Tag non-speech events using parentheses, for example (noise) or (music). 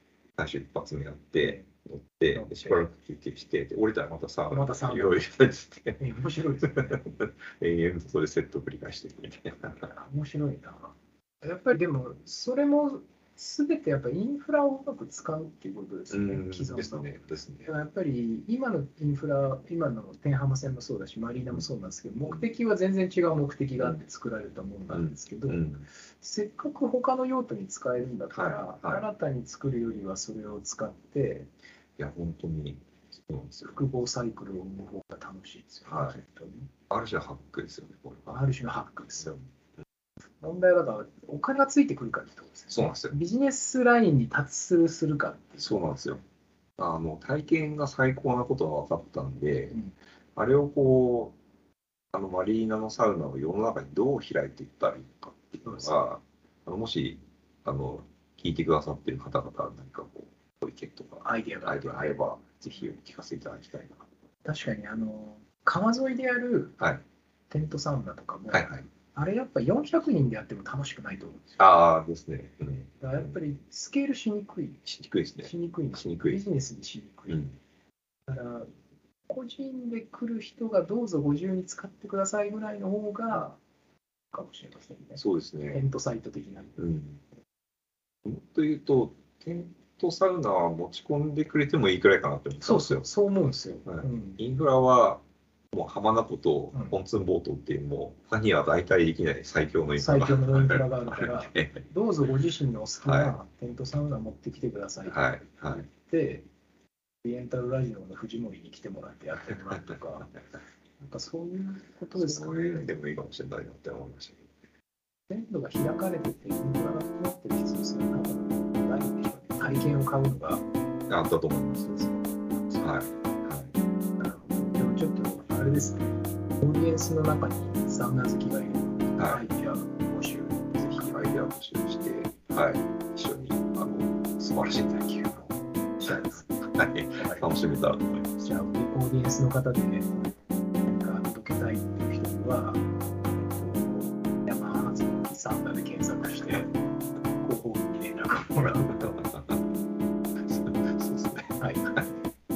最初一発目やって、乗って、でしばらく休憩して、で降りたらまたサウナ、またサウナ用意したりして、 (laughs) え面白いですね永遠とそれセット繰り返してるみたいな。面白いな。やっぱりでも、それも全てやっぱインフラをうまく使うっていうことですよね、既存の。ですね、ですねだか。らやっぱり今のインフラ、今の天浜線もそうだし、マリーナもそうなんですけど、目的は全然違う目的があって作られたものなんですけど、うん、せっかく他の用途に使えるんだから、はいはい新たに作るよりはそれを使って、いや、本当に、そうなんですよ。複合サイクルを生む方が楽しいですよね、はいきっとねある種のハックですよね、これは。ある種のハックですよ。問題はだから、お金がついてくるかってとこですよねそうなんですよ。ビジネスラインに達するするかっていうそうなんですよ。あの体験が最高なことが分かったんで、うんあれをこうあのマリーナのサウナを世の中にどう開いていったらいいのかっていうのそうがあのもしあの聞いてくださってる方々何かこうご意見とかアイデアがアあイるデアあればぜひお聞かせいただきたい確かにあの川沿いでやるな。はい、テントサウナとかも、はい、はい。あれやっぱ400人でやっても楽しくないと思うんですよああですね。うん、だからやっぱりスケールしにくいしにくいですね。しにくいんですしにくビい。ジネスにしにくい、うん、だから個人で来る人がどうぞご自由に使ってくださいぐらいの方がかもしれませんね。そうですテね。ントサイト的な。うん。もっと言うと、テントサウナは持ち込んでくれてもいいくらいかなって思ってたんですよ。そう思うんですよ。はいうんインフラは、もう浜名湖とうんポンツンボートっていう、もう、他には代替できない最強のインフラ最強のインフラがあるからあるんでどうぞご自身のお好きなテントサウナ持ってきてくださいってはい、言はっい。て、オリエンタルラジオの藤森に来てもらってやってもらうと (laughs) か、なんかそういうことですかそういうのね。でもいいかもしれないなって思いましたけど。全部が開かれてて、インフラが整ってる必要性がなんかないんでしょうね。体験を買うのが、あったと思いまそうですす。はい。はい、でもちょっと、あれですね、オーディエンスの中にサウナ好きがいるので、はいアイディア募集ぜひアイデアを募集して、はい、一緒にあの素晴らしい体験をしたいです。はい、はい楽しめたらと思います。じゃあ、オーディエンスの方で、ね、なんか届けたいっていう人には、えっと、ヤマハズの木サウナで検索して、広報部に連絡をもらうと。 (laughs) そうですね。はい。